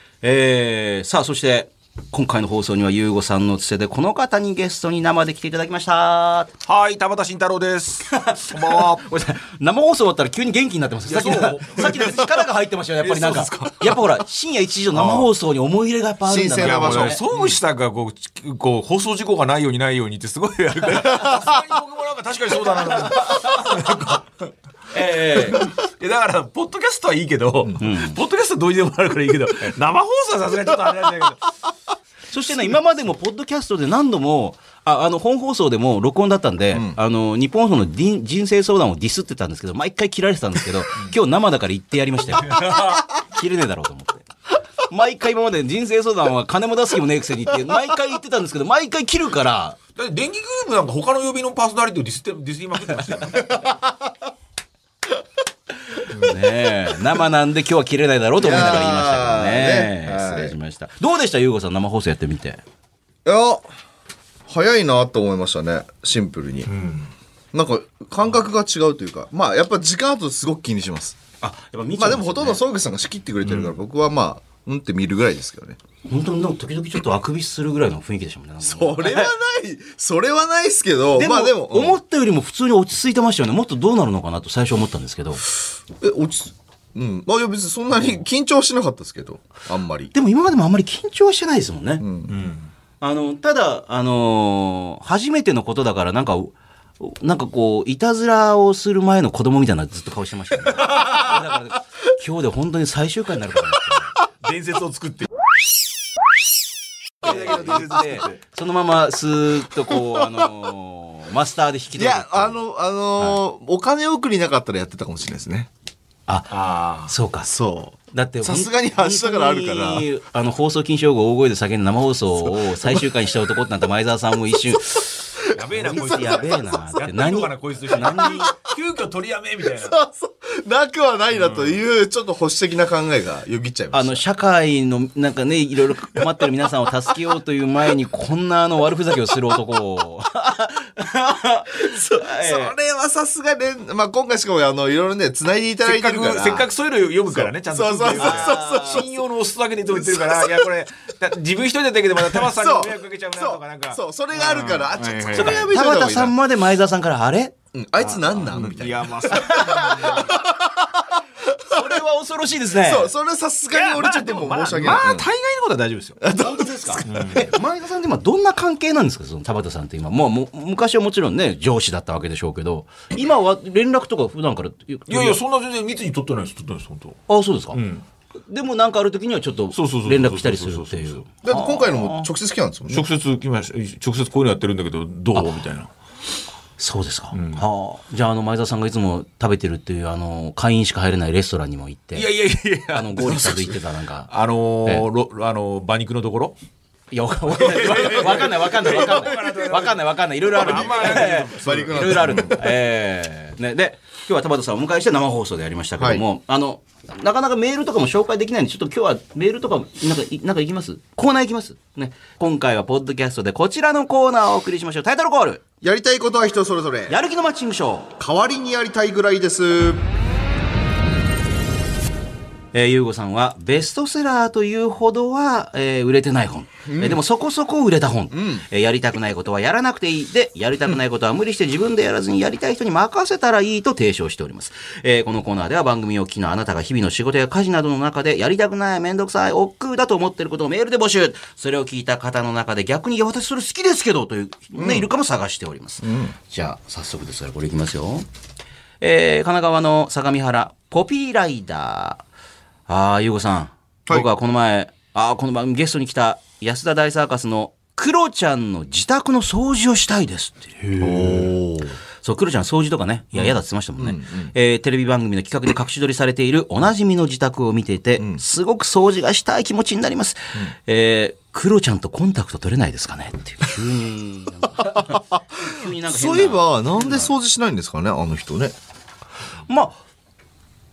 えー、さあ、そして、今回の放送には、ゆうごさんのつてで、この方にゲストに生で来ていただきました。はい、田畑慎太 郎です。こんばんは。ごめんなさい生放送終わったら急に元気になってますさっきのさっきの力が入ってましたよねやっぱりなんかやっぱほら深夜1時の生放送に思い入れがやっぱあるんだ新鮮な場所なそう、総務さんがこうち、こう、放送事故がないようにないようにってすごい やるから、さすがに僕もなんか確かにそうだな。なんかえいやだから、ポッドキャストはいいけど、ポッドキャストはどうにでもなるからいいけど、生放送はさすがにちょっとあれなんだけど、えそしてね今までもポッドキャストで何度もああの本放送でも録音だったんで、あの日本放送のディン人生相談をディスってたんですけど毎回切られてたんですけど今日生だから言ってやりましたよ 切れねえだろうと思って。毎回今まで人生相談は金も出す気もねえくせにって毎回言ってたんですけど毎回切るからだって電気グループなんか他の曜日のパーソナリティをディスって、ディスりまくってましたよ。ねえ生なんで今日は切れないだろうと思いながら言いましたいけやどねーね失礼しましたどうでした優子さん生放送やってみていや早いなと思いましたねシンプルに、なんか感覚が違うというかまあやっぱ時間あとすごく気にしますあやっぱ見まあでもほとんど総口さんが仕切ってくれてるから、僕はまあうんって見るぐらいですけどね本当になんか時々ちょっとあくびするぐらいの雰囲気でしたもんねそれはない それはないですけどでも,、まあでも、うん思ったよりも普通に落ち着いてましたよねもっとどうなるのかなと最初思ったんですけどえ落ちうんまあいや別にそんなに緊張しなかったですけどあんまりでも今までもあんまり緊張はしてないですもんね、あのただあのー初めてのことだからなんかなんかこういたずらをする前の子供みたいなずっと顔してましたね だから今日で本当に最終回になるかなって伝説を作って。でそのままスーッとこう、あの ーマスターで引きい取るってやうあのあのーお金送りなかったらやってたかもしれないですねああそうかそうだってさすがに明日からあるから本当にあの放送禁止用語を大声で叫んで生放送を最終回にした男ってなった前澤さんも一瞬あ。やべえな、こいつ。やべえなやっっててんの何かな、こいつとして。何急遽取りやめみたいな。あそう なくはないなという、ちょっと保守的な考えがよぎっちゃいまあしのた社会のなんかねいろいろ困ってる皆さんを助けようという前にこんなあの悪ふざけをする男をそれはさすがね、まあ、今回しかもあのいろいろね繋いでいただせっいてかるからく、せっかくそういうの読むからね、ちゃんと。そうそうそうそう。信用の押すだけで言ってるから、いや、これ、だ自分一人だったけど、また玉さんにそう迷惑かけちゃうなとか、なんか。そうそうそれがあるからあちょっとはいそはいはいれやめと田いた方が畑いいさなんまで前澤さんからあれうんあいつなんなんみたいいなや、まあ、そう。それは恐ろしいですねそうそれはさすがに俺ちょっともう申し訳ないまあ、まあうん大概のことは大丈夫ですよ。本当ですか。え前田さんって今どんな関係なんですか、その田畑さんって今、もうも昔はもちろんね、上司だったわけでしょうけど。今は連絡とか普段から。いいやいや、、そんな全然密に取ってないです、取ってないです、本当。あ、そうですか。んでも、なんかある時にはちょっとそうそうそう連絡したりするっていそううそう。だって今回のも直接来たんですもんね直接来ました、直接こういうのやってるんだけど、どうみたいな。そうですか。はあ、じゃあ、あの前田さんがいつも食べてるっていう、あの会員しか入れないレストランにも行って。いやいやいやいや、あのゴーリさんと行ってたなんか。あのええー、ろあのー、馬肉のところ。いや、 わかんない、わかんない、わかんない、わかんない、わかんない、わかんない、いろいろある。あんまりバリクいなろんでいろあるんで。ええね、で、今日は田畑さんをお迎えして生放送でやりましたけども、あの、なかなかメールとかも紹介できないんで、ちょっと今日はメールとか、なんか、いなんか行きますコーナー行きますね。今回はポッドキャストでこちらのコーナーをお送りしましょう。タイトルコールやりたいことは人それぞれやる気のマッチングショー代わりにやりたいぐらいですえー、ゆうごさんはベストセラーというほどは、えー売れてない本、えーでもそこそこ売れた本、えーやりたくないことはやらなくていいでやりたくないことは無理して自分でやらずにやりたい人に任せたらいいと提唱しております、えーこのコーナーでは番組をお聞きのあなたが日々の仕事や家事などの中でやりたくないめんどくさい億劫だと思っていることをメールで募集それを聞いた方の中で逆にいや私それ好きですけどという、ねいるかも探しております、じゃあ早速ですがこれいきますよえー神奈川の相模原ポピーライダーああゆうごさん、僕はこの前あーこの番組ゲストに来た安田大サーカスのクロちゃんの自宅の掃除をしたいですっていうそうクロちゃん掃除とかねいや嫌だって言ってましたもんね、えーテレビ番組の企画で隠し撮りされているおなじみの自宅を見ていて、すごく掃除がしたい気持ちになります、えークロちゃんとコンタクト取れないですかねっていう急になん か急になんか変なそういえばなんで掃除しないんですかねあの人ねまあ